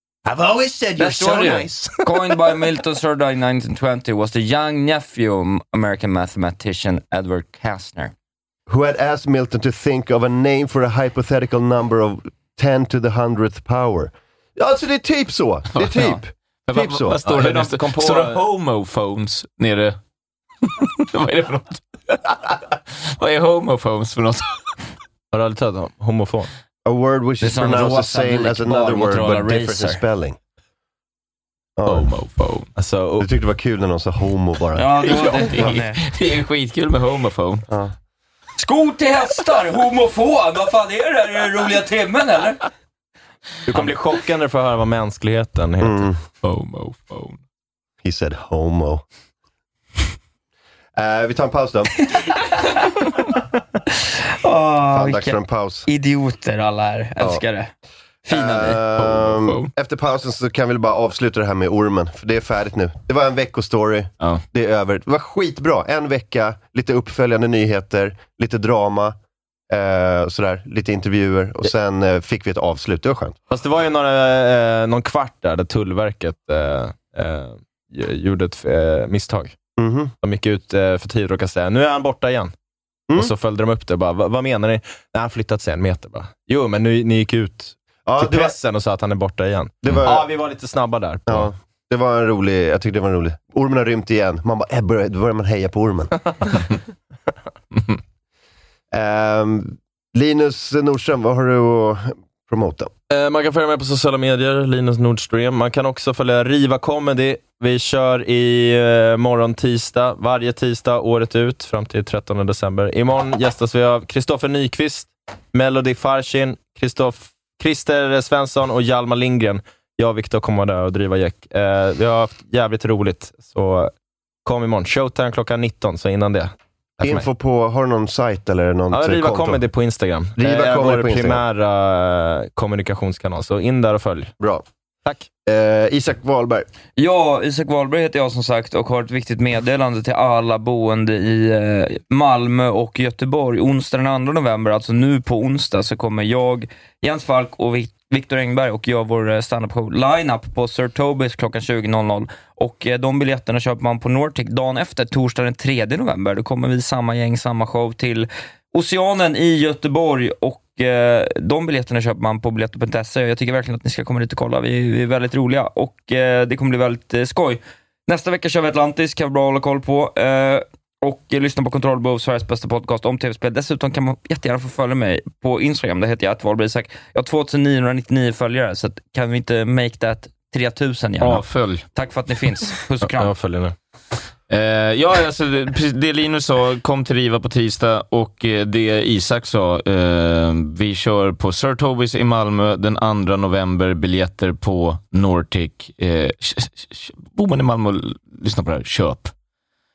I've always said Där you're står so det ju. nice. Coined by Milton Surday 1920 was the young nephew of American mathematician Edward Kastner. Who had asked Milton to think of a name for a hypothetical number of 10 to the hundredth power. Ja, Alltså det är typ så. Det är typ. typ så. Vad står Ja, det? hur de nu? kom på- Står det homophones nere? Vad är det för något? Vad är homophones för något? Har du aldrig tagit dem? homofon? A word which Det är is som pronounced the rosa same as blickbar another word Motorola but different in Razr. spelling. Homofon. Du tyckte det var kul när någon sa homo bara. Ja, det var det. Det är skitkul med homofon. Ja. Skor till hästar, homofon. Vad fan är det här? Är det den roliga timmen eller? Du kommer bli chockad när du får höra vad mänskligheten heter. Mm. Homofon. He said homo. Eh, vi tar en paus då. Fan, dags för en paus. Idioter alla är. Älskar det. Fina ni. Ehm, Efter pausen så kan vi bara avsluta det här med ormen, för det är färdigt nu. Det var en veckostory, det är över. Det var skitbra. En vecka, lite uppföljande nyheter, lite drama, eh, sådär, lite intervjuer och sen eh, fick vi ett avslut. Det var skönt. Fast det var ju några, eh, någon kvart där, där Tullverket eh, eh, gj- gjorde ett eh, misstag. De gick ut eh, för tid och råkade säga nu är han borta igen. Mm. Och så följde de upp det och bara, "Va- vad menar ni? Nej, han flyttat sig en meter bara. Jo, men nu, ni gick ut till pressen och sa att han är borta igen. Det var- Ja, vi var lite snabba där. på- Ja, det var en rolig, jag tyckte det var en rolig. Ormen har rymt igen. Man bara, eh, börjar, då börjar man heja på ormen. Ehm, Linus Nordström, vad har du att promota? Eh, Man kan följa mig på sociala medier, Linus Nordström. Man kan också följa Riva Comedy. Vi kör i eh, morgon tisdag, varje tisdag året ut, fram till 13 december. Imorgon gästas vi av Kristoffer Nyqvist, Melody Farshin, Kristoff- Christer Svensson och Hjalmar Lindgren. Jag och Viktor kommer vara där och driva gäck. Eh, vi har haft jävligt roligt, så kom imorgon. Showtime klockan 19, så innan det. Tack för mig. Info på, har du någon sajt eller något Ja, Riva konto? Comedy på Instagram. Riva det är Comedy vår på Instagram. primära eh, kommunikationskanal, så in där och följ. Bra. Eh, Tack. Isak Wahlberg. Ja, Isak Wahlberg heter jag som sagt och har ett viktigt meddelande till alla boende i eh, Malmö och Göteborg. Onsdag den 2 november, alltså nu på onsdag, så kommer jag, Jens Falk och Vik- Viktor Engberg och gör vår eh, standup-show Lineup på Sir Tobis klockan 20.00. Och eh, de biljetterna köper man på Nortic dagen efter, torsdag den 3 november. Då kommer vi samma gäng, samma show till Oceanen i Göteborg och eh, de biljetterna köper man på biljetter.se. E. Jag tycker verkligen att ni ska komma dit och kolla. Vi, vi är väldigt roliga och eh, det kommer bli väldigt eh, skoj. Nästa vecka kör vi Atlantis, kan vara bra att hålla koll på. Eh, och eh, lyssna på Kontrollbehov, Sveriges bästa podcast om tv-spel. Dessutom kan man jättegärna få följa mig på Instagram. Där heter jag att Isak. Jag har 2999 följare, så att, kan vi inte make that 3000 gärna? Ja, följ. Tack för att ni finns. Puss och kram. Jag följer nu. Eh, ja, alltså, det, precis det Linus sa, kom till Riva på tisdag och eh, det Isak sa, eh, vi kör på Sir Tobis i Malmö den 2 november, biljetter på Nortic. Eh, sh- sh- sh- bor man i Malmö och l- lyssnar på det här, köp.